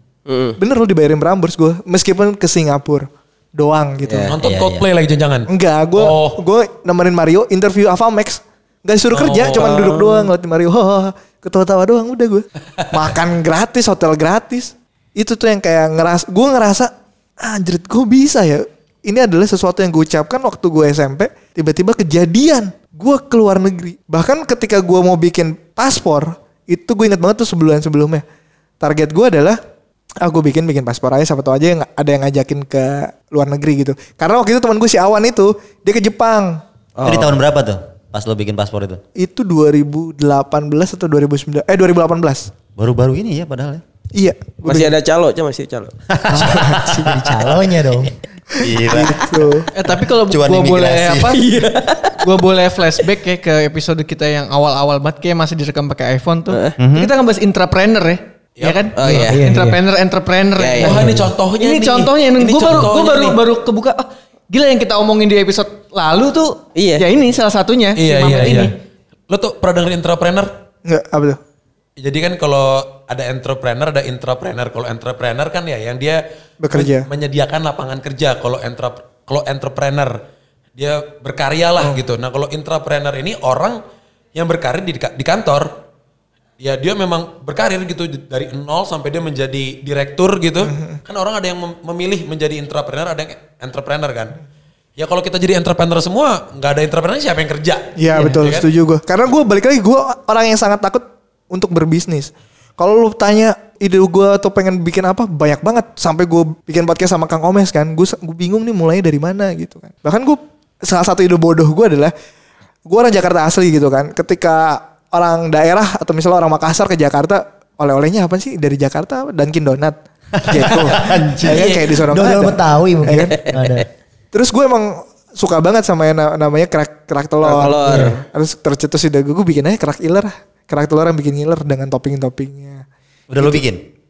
Bener lu dibayarin Prambors gue meskipun ke Singapura doang gitu. Nonton Iya, iya. Coldplay lagi jangan-jangan. Enggak, gue Oh. gue nemenin Mario interview Avamax. Gak disuruh kerja, cuman duduk doang ngeliatin Mario. Hahaha, ketawa-tawa doang udah gue. Makan gratis, hotel gratis. Itu tuh yang kayak ngeras, gue ngerasa anjir gue bisa ya. Ini adalah sesuatu yang gue ucapkan waktu gue SMP. Tiba-tiba kejadian, gue keluar negeri. Bahkan ketika gue mau bikin paspor, itu gue inget banget tuh sebulan sebelumnya. Target gue adalah aku Ah, bikin bikin paspor aja siapa tau aja yang ada yang ngajakin ke luar negeri gitu karena waktu itu teman gue si Awan itu dia ke Jepang Itu di tahun berapa tuh? Pas lo bikin paspor itu? itu 2018 atau 2019 eh 2018 Baru-baru ini ya padahal ya. iya Masih ada calo, Cak, masih calo. Masih jadi calonnya dong. gitu Eh tapi kalau Cuan gua boleh imigrasi. apa? Iya. gua boleh flashback ya ke episode kita yang awal-awal banget kayak masih direkam pakai iPhone tuh. Eh. Mhm. Kita ngebahas intrapreneur ya. Ya kan? Oh, Iya, iya. iya. Intrapreneur, entrepreneur. Iya, iya. Wah, Nah, ini contohnya ini nih. contohnya Ini gue baru gua contohnya baru nih. baru kebuka ah, gila yang kita omongin di episode lalu tuh Iya. ya ini salah satunya Iya, Mamet iya, iya. ini Lo tuh pernah dengerin entrepreneur? nggak apa tuh Jadi kan kalau ada entrepreneur, ada intrapreneur. Kalau entrepreneur kan ya yang dia Bekerja. men- menyediakan lapangan kerja. Kalau entrep kalau entrepreneur dia berkarya lah Hmm. gitu. Nah kalau intrapreneur ini orang yang berkarir di, di kantor. Ya dia memang berkarir gitu dari nol sampai dia menjadi direktur gitu. Hmm. Kan orang ada yang mem- memilih menjadi intrapreneur, ada yang entrepreneur kan. Ya kalau kita jadi entrepreneur semua, nggak ada entrepreneur siapa yang kerja? Iya betul, kan? setuju gue. Karena gue balik lagi gue orang yang sangat takut untuk berbisnis. Kalau lu tanya ide gue atau pengen bikin apa banyak banget sampai gue bikin podcast sama Kang Omes kan, gue bingung nih mulainya dari mana gitu kan. Bahkan gue salah satu ide bodoh gue adalah gue orang Jakarta asli gitu kan. Ketika orang daerah atau misalnya orang Makassar ke Jakarta oleh-olehnya apa sih dari Jakarta Dunkin Donat. Gitu. Ya kan, kayak di Surabaya. Dodol ada. Betawi mungkin. Ya kan? Ada. Terus gue emang suka banget sama yang na- namanya kerak kerak telur. Kerak telur. Iya. Terus tercetus di dagu gue bikin aja kerak iler. Kerak telur yang bikin iler dengan topping-toppingnya. Udah lo bikin?